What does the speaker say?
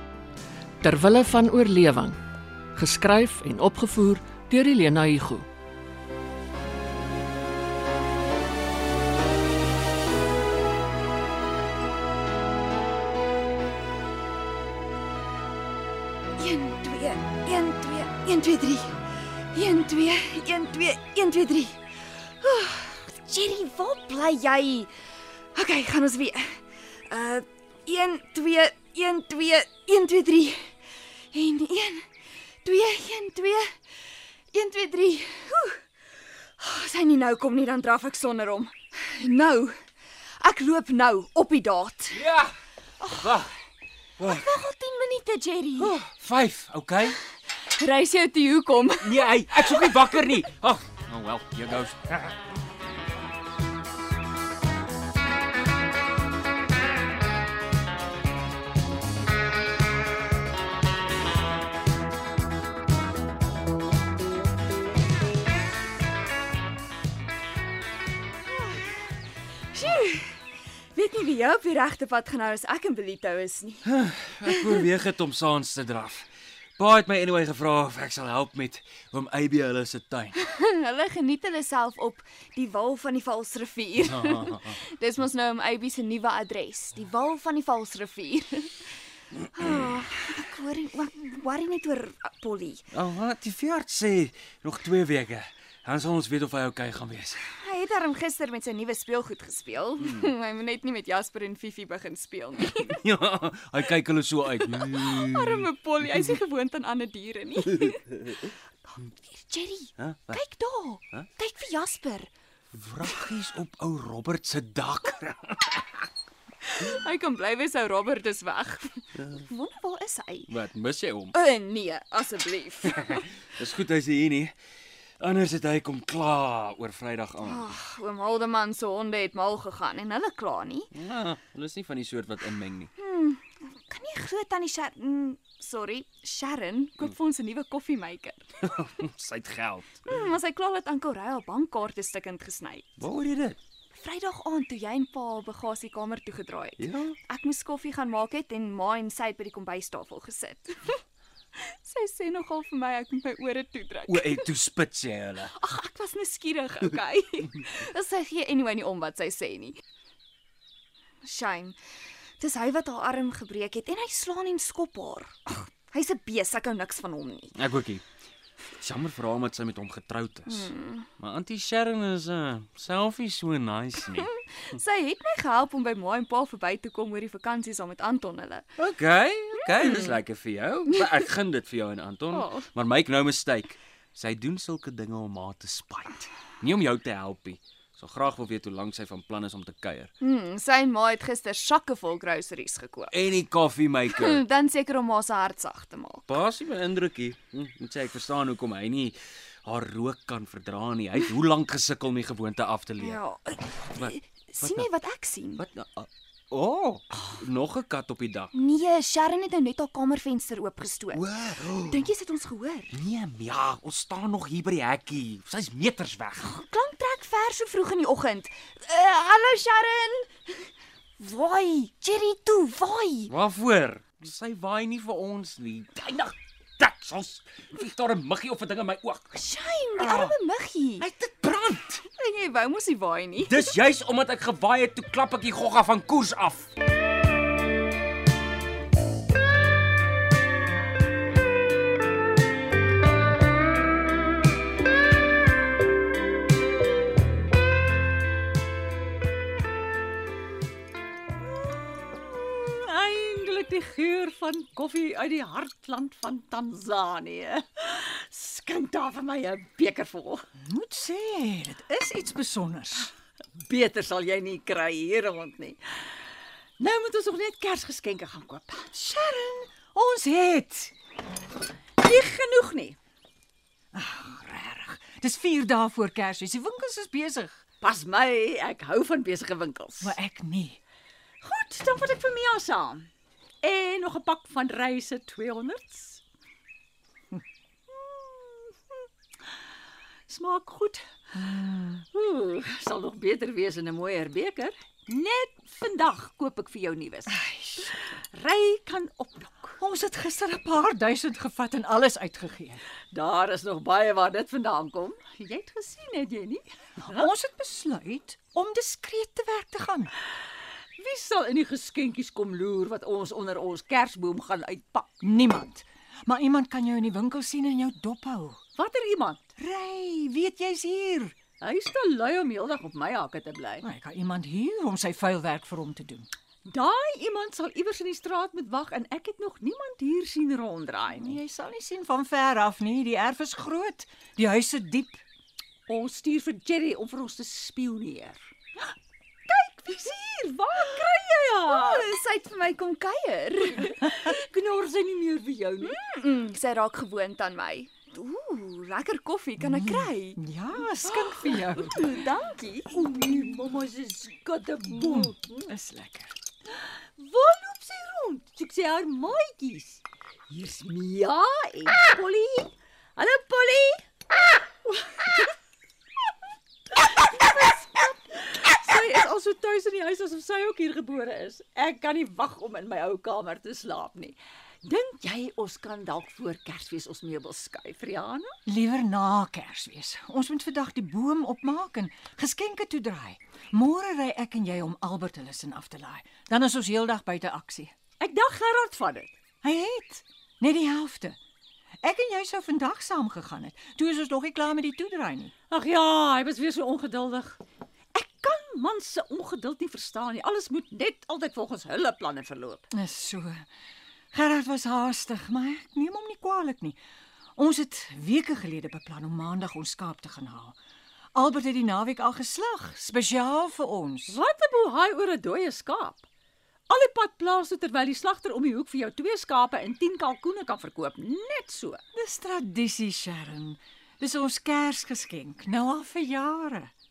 Terwille van oorlewing geskryf en opgevoer deur Elena Igu Een, twee, een, twee, een, twee, drie. Een, twee, een, twee, een, twee, drie. Oeh, Jerry, waar bly jy? OK, gaan ons weer. Uh 1 2 1 2 1 2 3 en 1 2 1 2 1 2 3. Oeh. As hy nie nou kom nie, dan draf ek sonder hom. Nou. Ek loop nou op die daad. Ja. Wag, Wag al 10 minute, Jerry. Oh. 5, okay? Reis jou toe hoekom? Nee, hey, ek sou nie wakker nie. Ag, oh well, here goes. Sjoe. Weet nie wie jou op die regte pad genhou as ek in Belito is nie. Ek oorweeg dit om saans te draf. Pa het my anyway gevra of ek sal help met oom AB hulle se tuin. Hulle geniet hulle self op die wal van die Valsrivier. Dis mos nou om Abby se nuwe adres, die wal van die Valsrivier. Ah, ek hoor nie, ek worry net oor uh, Polly. Al Oh, wat die veerd sê, nog 2 weke. Dan sal ons weet of hy okay gaan wees. Hy het darm gister met sy nuwe speelgoed gespeel. Hmm. Hy moet net nie met Jasper en Fifi begin speel nie. Ja, hy kyk hulle so uit. Mm. Arme Polly, hy's nie gewoond aan ander diere nie. Jerry, Hæ? Wat? kyk daar. Kyk vir Jasper. Wraggies op ou Robert se dak. Hy kan bly wees ou Robert is weg. Wonder waar is hy? Wat mis jy hom? O uh, nee, asseblief. Dis goed hy's hier nie. Anders het hy kom kla oor Vrydag aand. Ag, oom Haldeman se honde het mal gegaan en hulle kla nie. Ja, hulle is nie van die soort wat inmeng nie. Kan nie glo tannie Sharon, sorry, Sharon koop vir ons 'n nuwe koffiemaker. Sy het geld. Hmm, as hy klaar het aan Correa bankkaarte stukkend gesny. Waar hoor jy dit? Vrydag aand toe jy en pa haar bagasiekamer toe gedraai het. Ja. Ek moes koffie gaan maak het en ma en sy het by die kombuistafel gesit. sy sê nogal vir my ek moet my ore toedruk. O, en toe spits jy hulle. Ag, ek was nou skieurig, okay. Dis sy gee anyway nie om wat sy sê nie. Shame. Dis hy wat haar arm gebreek het en hy slaan en skop haar. Ag, hy's 'n bees, ek hou niks van hom nie. Ek ookie. Jammer vir haar dat sy met hom getroud is. Mm. Maar Auntie Sharon is 'n uh, selfie so nice nie. Sy het my gehelp om by ma en pa verby te kom oor die vakansie saam met Anton hulle. Okay, okay, dis lekker vir jou. Maar ek gun dit vir jou en Anton. Oh. Maar make no mistake, sy doen sulke dinge om haar te spyt. Nie om jou te help nie. Sou graag wil weet hoe lank sy van plan is om te kuier. Hmm, sy en ma het gister sakke vol groceries gekoop. En die koffie maker. Hmm, dan seker om ma se hart sag te maak. Basie my indrukkie. Hm, Moet sê ek verstaan hoekom hy nie haar rook kan verdra nie. Hy het hoe lank gesukkel om die gewoonte af te leer. Ja. eh, Wat? Sien jy wat ek sien? Wat nou? O, oh, nog 'n kat op die dak. Nee, Sharon het nou net haar kamervenster oopgestoot. Wow. Dink jy dit ons gehoor? Nee, ja, ons staan nog hier by die hekkie. Sy's meters weg. Klank trek ver so vroeg in die oggend. Uh, hallo Sharon. Waai, Jerry toe, waai. Waarvoor? Sy waai nie vir ons nie. Eindig dik. Ons vlieg daar 'n muggie of 'n ding in my oog. Shame, die arme muggie. Hy nou, dit brand. Ah. Jy wou mos nie waai nie. Dis juis omdat ek gewaai het, toe klap ek die gogga van koers af. Eindelik die geur van koffie uit die hartland van Tansanië. Skink daar vir my 'n beker vol. Moet sê, dit is iets spesiaals. Beter sal jy nie kry hier rond nie. Nou moet ons nog net Kersgeskenke gaan koop. Sharon, ons het Nie genoeg nie. regtig. Dis 4 dae voor Kersfees. Die winkels is besig, Pas my, ek hou van besige winkels. maar ek nie. Goed, dan vat ek vir Mia saam. En nog 'n pak van reise 200s. Smaak goed. Ah. Ooh, sal nog beter wees in 'n mooier beker. Net vandag koop ek vir jou nuus. Ry kan opdok. Ons het gister 'n paar duisend gevat en alles uitgegee. Daar is nog baie waar dit vandaan kom. Jy het gesien, het jy nie? Ons het besluit om diskreet te werk te gaan. Wie sal in die geskenkies kom loer wat ons onder ons kersboom gaan uitpak? Niemand. Maar iemand kan jou in die winkel sien en jou dop hou. Watter iemand? Ry, weet jy's hier. Hy is te lui om heeldag op my hakke te bly. Maar ek kan iemand huur om sy vuil werk vir hom te doen. Daai iemand sal iewers in die straat moet wag en ek het nog niemand hier sien ronddraai nie. Jy sal nie sien van ver af nie, die erf is groot, die huise diep. Ons stuur vir Jerry om vir ons te spioneer. Kyk, wie's hier? Waar kry jy haar? Oh, sy het vir my kom kuier. Knor sy nie meer vir jou nie. Mm, sy raak gewoond aan my. Ooh, lekker koffie kan ek kry. Ja, skink vir jou. Ooh, dankie. O nee, mamma se skatteboel. Is lekker. Waar loop sy rond? Soek sy haar maatjies. Hier's Mia en Polly. Hallo Polly. Sy is al so tuis in die huis asof sy ook hier gebore is. Ek kan nie wag om in my ou kamer te slaap nie. Dink jy ons kan dalk voor Kersfees ons meubels skuif, Rihanna? Liewer na Kersfees. Ons moet vandag die boom opmaak en geskenke toedraai. Môre ry ek en jy om Albert hulle sin af te laai. Dan is ons heeldag buite aksie. Ek dacht Gerard van dit. Hy het net die helfte. Ek en jy sou vandag saam gegaan het. Toe is ons nog nie klaar met die toedraai nie. Ag ja, hy was weer so ongeduldig. Ek kan man se ongeduld nie verstaan nie. Alles moet net altyd volgens hulle planne verloop. Dis so. Gerard was haastig, maar ek neem hom nie kwaadlik nie. Ons het weke gelede beplan om maandag ons skaap te gaan haal. Albert het die naweek al geslag, spesiaal vir ons. Wat 'n bohaai oor 'n dooie skaap. Al die pad plaas toe terwyl die slagter om die hoek vir jou twee skape en 10 kalkoene kan verkoop, net so. Dis tradisie, Sharon. Dis ons Kersgeskenk, nou al vir jare.